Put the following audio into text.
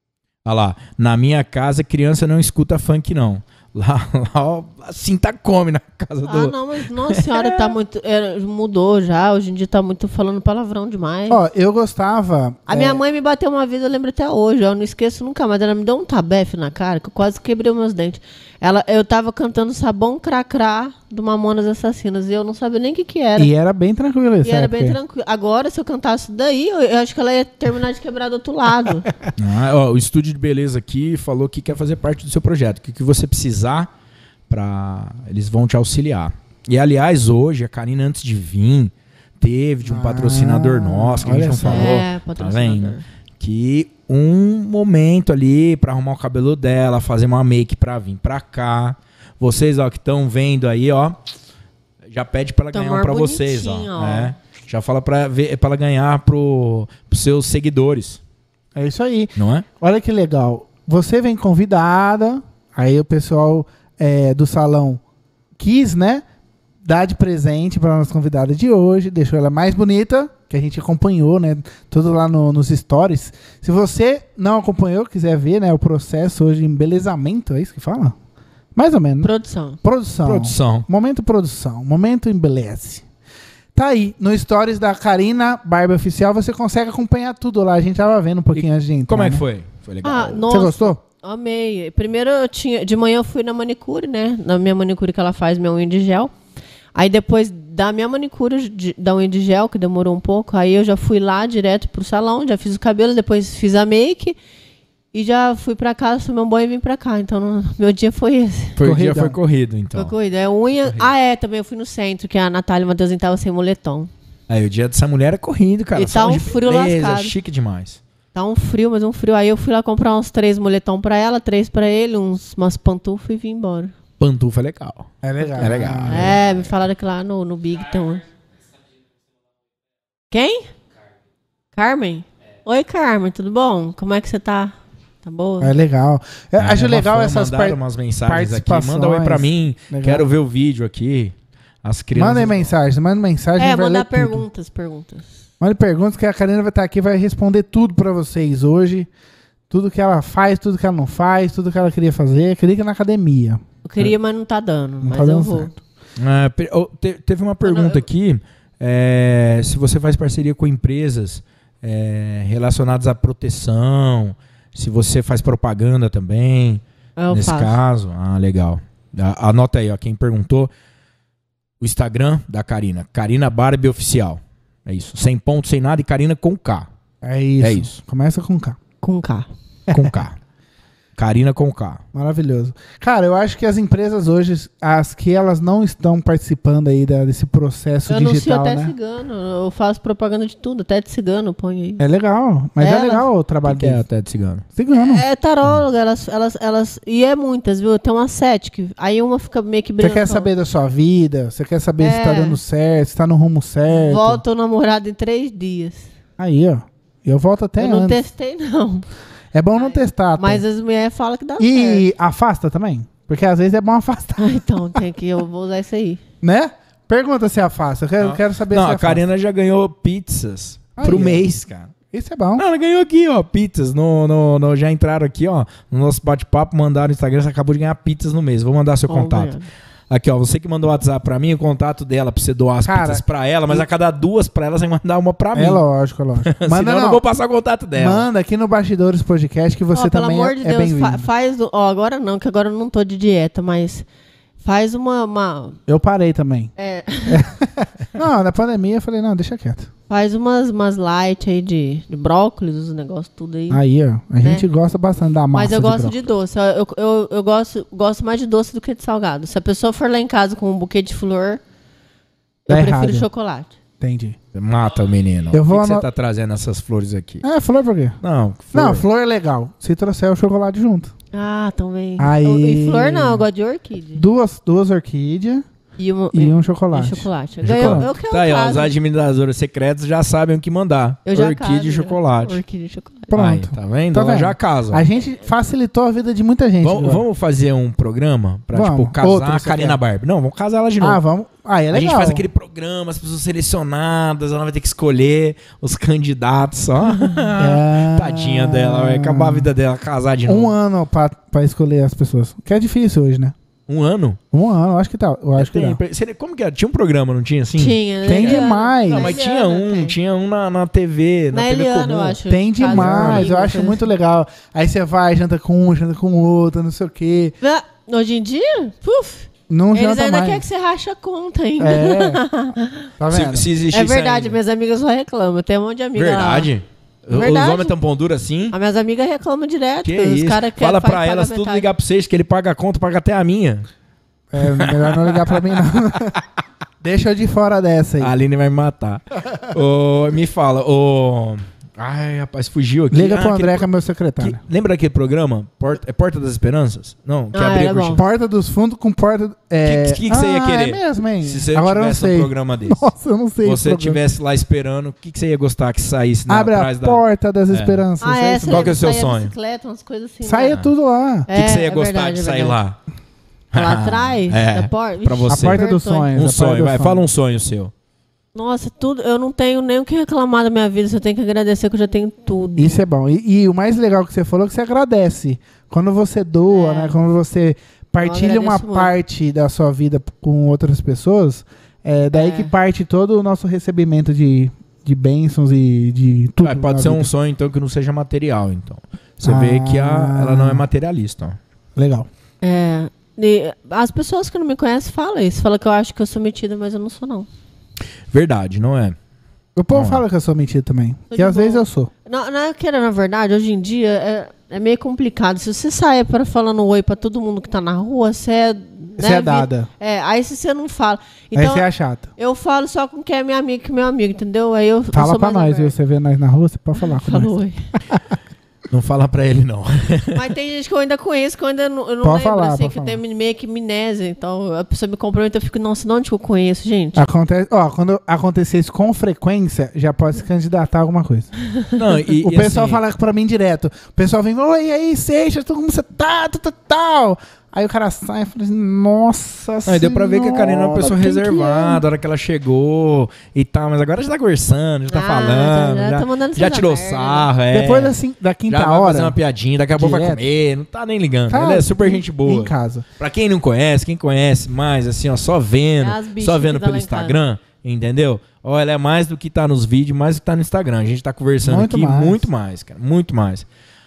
Olha lá. Na minha casa, criança não escuta funk, não. Lá, lá ó, assim tá come na casa Ah, do. não, mas nossa senhora tá muito. é, mudou já, hoje em dia tá muito falando palavrão demais. Ó, eu gostava. a é. minha mãe me bateu uma vez, eu lembro até hoje, ó, eu não esqueço nunca mais. Ela me deu um tabefe na cara que eu quase quebrei meus dentes. Ela, eu tava cantando sabão cracrá do Mamonas Assassinas e eu não sabia nem o que, que era. E era bem tranquilo E era bem tranquilo. Agora, se eu cantasse daí, eu, eu acho que ela ia terminar de quebrar do outro lado. Ah, ó, o estúdio de beleza aqui falou que quer fazer parte do seu projeto. O que, que você precisar para eles vão te auxiliar. E aliás, hoje a Karina antes de vir teve de um Ah, patrocinador nosso que a gente olha não só. falou, é, tá patrocinador. vendo? Que um momento ali para arrumar o cabelo dela, fazer uma make para vir para cá. Vocês ó que estão vendo aí, ó, já pede para ela Tá ganhar um mó para vocês, ó, bonitinho, ó. É. Já fala para ver para ganhar pro, pros seus seguidores, É isso aí. não é? Olha que legal. Você vem convidada, aí o pessoal é, do salão quis, né? Dar de presente para nossa convidada de hoje, deixou ela mais bonita, que a gente acompanhou, né? Tudo lá no- nos stories. Se você não acompanhou, quiser ver, né? O processo hoje de embelezamento, é isso que fala? Mais ou menos. né? Produção. Produção. Produção. Momento produção, momento embeleze. Tá aí, no stories da Karina Barba Oficial, você consegue acompanhar tudo lá. A gente tava vendo um pouquinho antes de entrar. Como é que né? foi? Foi legal. Ah, Você nossa, gostou? amei. Primeiro eu tinha. De manhã eu fui na manicure, né? Na minha manicure que ela faz, minha unha de gel. Aí depois da minha manicure de- da unha de gel, que demorou um pouco, aí eu já fui lá direto pro salão, já fiz o cabelo, depois fiz a make e já fui pra casa, tomei um banho e vim pra cá. Então não- meu dia foi esse. foi o corrida. dia foi corrido, então. Foi corrida. É unha. Ah, é, também eu fui no centro, que a Natália Matheusinho tava sem moletom. Aí o dia dessa mulher é corrido, cara. E tá Salão um de frio beleza, lascado. chique demais. Tá um frio, mas um frio. Aí eu fui lá comprar uns três moletom pra ela, três pra ele, uns, umas pantufas e vim embora. Pantufa é legal. É legal. É legal. É, me falaram que lá no, no Big tem um. Quem? Carmen. Oi, Carmen, tudo bom? Como é que você tá? Tá boa? É legal. Eu Ah, acho uma legal fã essas mandaram partes. umas mensagens aqui. Manda um oi participações. pra mim. Legal. Quero ver o vídeo aqui. As crianças. Mandem mensagem, mandem mensagem. É, vai mandar ler tudo. perguntas, perguntas. Mandem perguntas que a Karina vai estar aqui e vai responder tudo pra vocês hoje. Tudo que ela faz, tudo que ela não faz, tudo que ela queria fazer. Clica na academia. Eu queria, mas não tá dando. É. Não mas tá eu dando vou. certo. Ah, per- oh, te- teve uma pergunta eu- aqui. é, se você faz parceria com empresas é, relacionadas à proteção, se você faz propaganda também. Eu nesse faço. caso. Ah, legal. A- Anota aí, ó, quem perguntou. O Instagram da Karina. Karina Barbie Oficial. É isso. Sem ponto, sem nada e Karina com K. É isso. É isso. Começa com K. Com K. Com K. Karina com K. Maravilhoso. Cara, eu acho que as empresas hoje, as que elas não estão participando aí da- desse processo Eu anuncio digital, até né? cigano. Eu faço propaganda de tudo, até de cigano, eu ponho aí. É legal, mas é Elas- legal o trabalho Que que é deles. até de cigano? Cigano. né? É taróloga, elas, elas, elas. E é muitas, viu? Tem umas sete que. Aí uma fica meio que Você brincando. quer saber da sua vida, você quer saber se tá É. dando certo, se tá no rumo certo. Volta o namorado em três dias. Aí, ó. Eu volto até eu não antes. testei, não. É bom não testar. tá? Mas as mulheres falam que dá certo. E afasta também? Porque às vezes é bom afastar, Ah, então, tem que. Eu vou usar isso aí. né? Pergunta se afasta. Eu quero, quero saber Não, se a afasta. Karina já ganhou pizzas Aí, pro ó. mês, cara. Isso é bom. Não, ela ganhou aqui, ó, pizzas. No, no, no- já entraram aqui, ó, no nosso bate-papo, mandaram no Instagram, você acabou de ganhar pizzas no mês. Vou mandar seu Ó, contato. obrigado. Aqui, ó, você que mandou o WhatsApp pra mim, o contato dela pra você doar as Cara, pizzas pra ela, mas a cada duas pra ela, você vai mandar uma pra mim. É lógico, é lógico. Senão Manda, eu não. não vou passar o contato dela. Manda aqui no Bastidores Podcast que você Ó, pelo também amor é, de é Deus, fa- bem-vindo. faz. Ó, agora não, que agora eu não tô de dieta, mas faz uma. uma- Eu parei também. é, Não, na pandemia eu falei, não, deixa quieto. faz umas, umas light aí de, de brócolis, os negócios tudo aí. Aí, ó, a gente gosta bastante da massa É. Mas eu gosto brócolis. de, doce. Eu, eu, eu- eu gosto, gosto mais de doce do que de salgado. Se a pessoa for lá em casa com um buquê de flor, Dá eu prefiro Tá errado. chocolate. Entendi. Mata o menino. Eu vou Por que que ano- você tá trazendo essas flores aqui? É, flor por quê? Não, Não, flor. flor é legal. Se trouxer o chocolate junto. Ah, também. Aí. Eu- E flor não, eu gosto de orquídea. Duas, duas orquídeas E, uma, e um e chocolate. chocolate. Chocolate. Eu, um- eu quero Tá aí, ó, os caso. administradores secretos já sabem o que mandar. Eu já Orquídea caso, e já. chocolate. Orquídea e chocolate. Pronto. Aí, tá vendo? Tá Ela vendo? já casa. A gente facilitou a vida de muita gente. Vamos, agora. vamos fazer um programa pra, Vamos. tipo, casar Outro, a você Karina quer? Barbie. Não, vamos casar ela de novo. Ah, vamos. Ah, é legal. A gente faz aquele programa, as pessoas selecionadas, ela vai ter que escolher os candidatos só. Ah. Tadinha dela, vai acabar a vida dela, casar de novo. Um ano pra, pra escolher as pessoas. Que é difícil hoje, né? Um ano? Um ano, eu acho que tá. Eu acho que Tem- dá. você- Como que era? Tinha um programa, não tinha assim? Tinha, né? Tem Eliana. demais. Não, mas Na tinha Eliana um, tem. tinha um na, na TV, na, Na TV Eliana, comum. eu acho. Tem Casa demais, Amigo, eu acho coisa muito assim. legal. Aí você vai, janta com um, janta com o outro, não sei o quê. Ah, Hoje em dia, puf, Não eles janta ainda mais. querem que você racha a conta ainda. É. Tá vendo? Se, se existisse É verdade, ainda. minhas amigas só reclamam. Tem um monte de amiga Verdade? O- Os Verdade. homens tão pão duro assim? lá. As minhas amigas reclamam direto. Que os isso? cara quer- Fala faz- pra paga elas tudo metade. ligar pra vocês, que ele paga a conta, paga até a minha. É, melhor não ligar pra mim, não. Deixa eu de fora dessa aí. A Aline vai me matar. Ô, me fala, ô. Ai, rapaz, fugiu aqui. Liga Ah, pro aquele André, que é meu secretário. Que- lembra daquele programa? Porta, é Porta das Esperanças? Não, que Ah, abria era a cortina. Porta dos fundos com porta. É... Que- que- que que você ia Ah, querer? É mesmo, hein? Se você Agora eu não tivesse um sei. programa desse, Nossa, eu não sei. esse você programa. tivesse lá esperando, o que, que você ia gostar que saísse na, Abre a atrás da. O porta das É. esperanças. Ah, é é, isso? você Qual que é o lembra seu saía sonho? é Bicicleta, umas coisas assim. Saia né? tudo lá. que, que você É, ia é gostar verdade, de é sair verdade. lá? Lá atrás, É, da porta. pra Vixe, você. A porta dos apertou, hein? sonhos. Um Mas rapaz, sonho, eu vai, sonho. fala um sonho seu. Nossa, tudo. Eu não tenho nem o que reclamar da minha vida. Só tenho que agradecer que eu já tenho tudo. Isso é bom. E, e o mais legal que você falou é que você agradece. Quando você doa, É. né? Quando você partilha Eu uma agradeço muito. parte da sua vida p- com outras pessoas, é daí É. que parte todo o nosso recebimento de, de bênçãos e de tudo. Ah, pode na ser um vida. sonho, então, que não seja material, então. Você Ah. vê que a- ela não é materialista. ó. Legal. É. e as pessoas que não me conhecem falam isso. Falam que eu acho que eu sou metida, mas eu não sou, não. Verdade, não é? O povo Não é. fala que eu sou mentira também. Tô E de às boa. vezes eu sou. Não, não é que era, na verdade, hoje em dia é, é meio complicado. Se você sair para falando oi para todo mundo que tá na rua, você é. Você né, é vi- dada. É, aí se você não fala. Aí Então, você é chata. eu falo só com quem é minha amiga que é meu amigo, entendeu? Aí eu, eu Fala sou pra mais nós, viu? aberta. Você vê nós na rua, você pode falar com Falo nós. oi. Não fala pra ele, não. Mas tem gente que eu ainda conheço, que eu ainda não, eu não Pode lembro, falar, assim, pode que eu falar. tenho meio que amnésia. Então a pessoa me cumprimenta, eu fico, não, senão onde que eu conheço, É, gente? Ah, Acontece, ó, quando acontecer isso com frequência, já pode se candidatar a alguma coisa. Não, e, o e pessoal assim, fala pra mim direto. O pessoal vem, oi, e aí, Seixas, tu- como você tá? Tal, tal, tal. Aí o cara sai e fala assim, nossa Aí deu pra ver que a Karina é senhora, uma pessoa quem que é? reservada, a hora que ela chegou e tal, mas agora já tá conversando, já tá Ah, falando, já- já, já tá mandando já seja tirou merda. sarro, é. Depois assim, da já quinta vai fazer uma hora, piadinha, daqui a pouco vai Direto. comer, não tá nem ligando. Tá, ela é super gente em boa. casa. Pra quem não conhece, quem conhece mais, assim, ó, só vendo, É as bichas só que vendo tá pelo lá em casa. Instagram, entendeu? Ó, ela é mais do que tá nos vídeos, mais do que tá no Instagram. A gente tá conversando Muito aqui mais. muito mais, cara, muito mais.